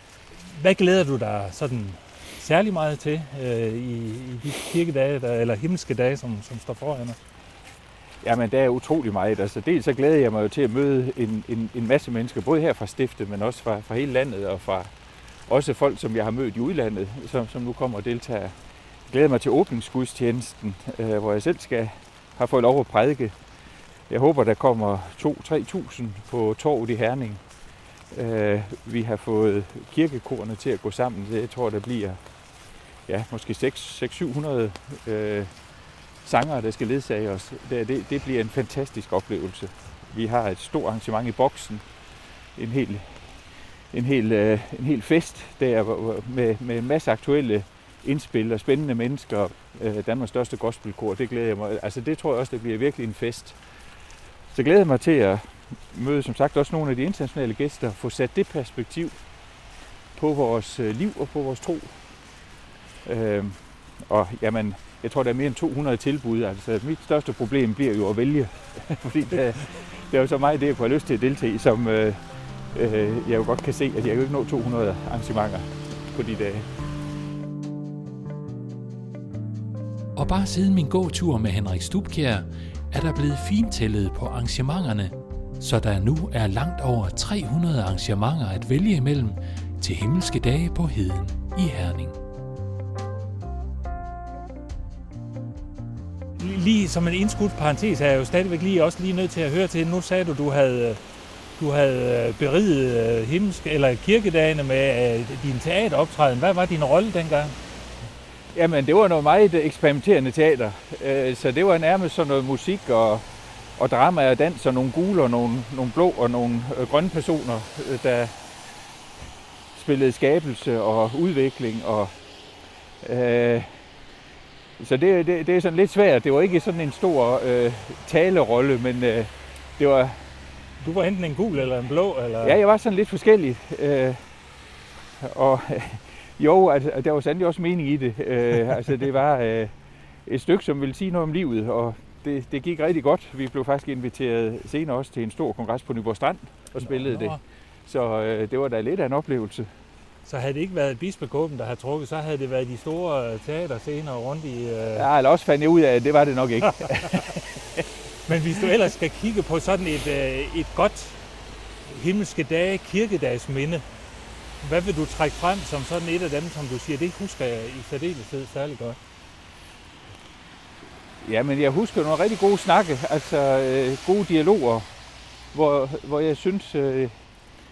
Hvad glæder du dig sådan særlig meget til øh, i, i de kirkedage, der, eller himmelske dage, som, som står foran os? Jamen, der er utrolig meget. Altså, dels så glæder jeg mig jo til at møde en, en, en masse mennesker, både her fra stiftet, men også fra, fra hele landet, og fra også folk, som jeg har mødt i udlandet, som, som nu kommer og deltager. Jeg glæder mig til åbningsgudstjenesten, øh, hvor jeg selv skal have fået lov at prædike. Jeg håber, der kommer 2-3.000 på torvet i Herning. Øh, vi har fået kirkekorene til at gå sammen. Jeg tror, der bliver ja, måske 600-700 øh, sangere, der skal ledsage os. Det, det, det bliver en fantastisk oplevelse. Vi har et stort arrangement i boksen, en hel, en hel, øh, en hel fest der med, med en masse aktuelle indspil og spændende mennesker. Øh, Danmarks største gospelkor, det glæder jeg mig. Altså det tror jeg også, det bliver virkelig en fest. Så glæder jeg mig til at møde som sagt også nogle af de internationale gæster, få sat det perspektiv på vores øh, liv og på vores tro. Øh, og jamen, jeg tror, der er mere end 200 tilbud. Altså, mit største problem bliver jo at vælge, fordi der, der er jo så meget det, jeg får lyst til at deltage i, som øh, øh, jeg jo godt kan se, at jeg jo ikke nå 200 arrangementer på de dage. Og bare siden min gåtur med Henrik Stubkjær, er der blevet fintællet på arrangementerne, så der nu er langt over 300 arrangementer at vælge imellem til himmelske dage på Heden i Herning. Lige som en indskudt parentes er jeg jo stadigvæk lige også lige nødt til at høre til. Nu sagde du, du havde, du havde øh, beriget øh, himmelsk, himmelske, eller kirkedagene med øh, din teateroptræden. Hvad var din rolle dengang? Jamen, det var noget meget eksperimenterende teater. Så det var nærmest sådan noget musik og, og drama og dans og nogle gule og nogle, nogle blå og nogle grønne personer, der spillede skabelse og udvikling og øh, så det, det, det er sådan lidt svært. Det var ikke sådan en stor øh, talerolle, men øh, det var... Du var enten en gul eller en blå? Eller? Ja, jeg var sådan lidt forskellig. Øh, og øh, jo, altså, der var sandelig også mening i det. Øh, altså, det var øh, et stykke, som ville sige noget om livet, og det, det gik rigtig godt. Vi blev faktisk inviteret senere også til en stor kongres på Nyborg Strand og spillede nå, det. Så øh, det var da lidt af en oplevelse. Så havde det ikke været Bispekåben, der havde trukket, så havde det været de store teaterscener rundt i... Øh... Ja, eller også fandt jeg ud af, at det var det nok ikke. Men hvis du ellers skal kigge på sådan et, øh, et godt himmelske dage, kirkedags minde, hvad vil du trække frem som sådan et af dem, som du siger, det husker jeg i særdeleshed særlig godt? Ja, men jeg husker nogle rigtig gode snakke, altså øh, gode dialoger, hvor, hvor jeg synes, øh,